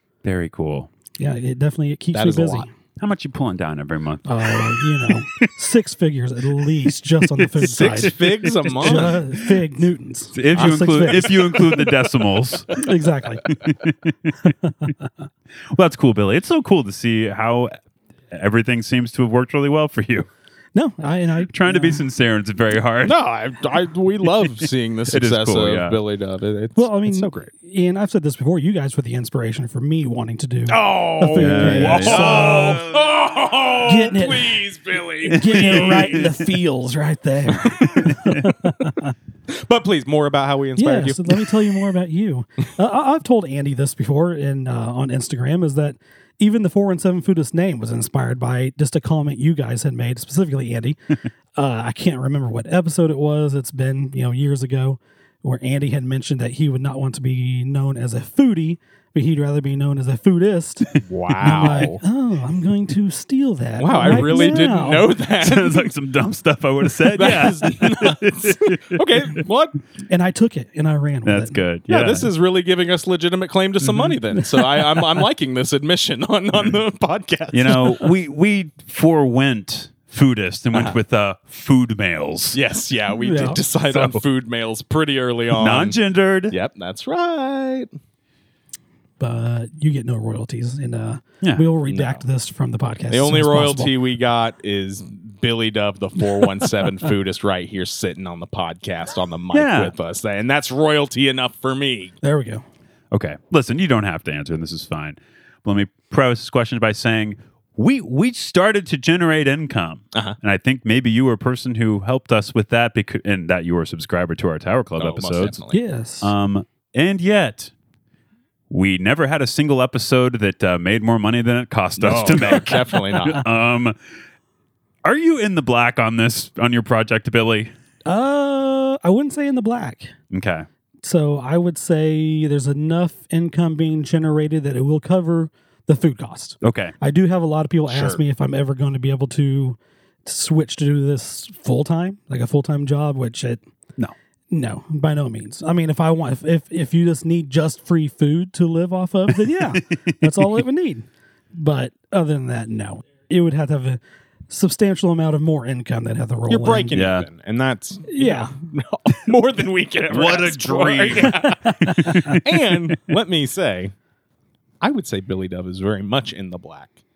Very cool. Yeah, it definitely it keeps That me is a busy. lot. How much you pulling down every month? Uh, you know, six figures at least just on the food Six side. figs a month. Ju- fig Newtons. If Uh, you six include figs. if you include the decimals. exactly. Well, that's cool, Billy. It's so cool to see how everything seems to have worked really well for you. No, I and I Trying to be sincere, it's very hard. No, I, I, we love seeing the is success cool, of yeah. Billy Dove. It- it's, Well, I mean, it's so great. And I've said this before. You guys were the inspiration for me wanting to do Oh, food Yeah, yeah, page. yeah. So, oh, Getting it. please, Billy. getting it right in the feels, right there. But please, more about how we inspired yeah. So let me tell you more about you. Uh, I- I've told Andy this before in uh, on Instagram is that even the four and seven foodist name was inspired by just a comment you guys had made specifically, Andy. uh, I can't remember what episode it was. It's been you know years ago where Andy had mentioned that he would not want to be known as a foodie, but he'd rather be known as a foodist. you. Wow. like, oh, I'm going to steal that. Wow, I right really now." didn't know that. Sounds like some dumb stuff I would have said. That yeah. is nuts. okay, what? And I took it and I ran with That's it. good. Yeah. this is really giving us legitimate claim to some money then. So I, I'm, I'm liking this admission on, on the podcast. you know, we we forewent foodist and went with uh food males. Yes, Uh-huh. yeah, we Yeah. did decide on food mails pretty early on. Non-gendered. Yep, that's right. But you get no royalties. And uh, Yeah. we'll redact this from the podcast. The as only soon as royalty we got is Billy Dove, the 417 foodist, right here sitting on the podcast on the mic Yeah. with us. And that's royalty enough for me. There we go. Okay. Listen, you don't have to answer, and this is fine. But let me preface this question by saying we we started to generate income, Uh-huh. and I think maybe you were a person who helped us with that, because and that you were a subscriber to our Tower Club Oh, most episodes. definitely. Yes. uh, Um, and yet. We never had a single episode that uh, made more money than it cost us No, to Oh, no, make. definitely not. um, are you in the black on this on your project, Billy? uh, I wouldn't say in the black. Okay. So I would say there's enough income being generated that it will cover the food cost. Okay. I do have a lot of people ask Sure. me if I'm ever going to be able to switch to do this full time, like a full time job, which it No. no, by no means. I mean, if I want, if, if if you just need just free food to live off of, then yeah, that's all it would need. But other than that, no, it would have to have a substantial amount of more income that have to roll. You're in. breaking Yeah. even. And that's yeah. more than we can ever What a ask for. dream. Yeah. and let me say, I would say Billy Dove is very much in the black.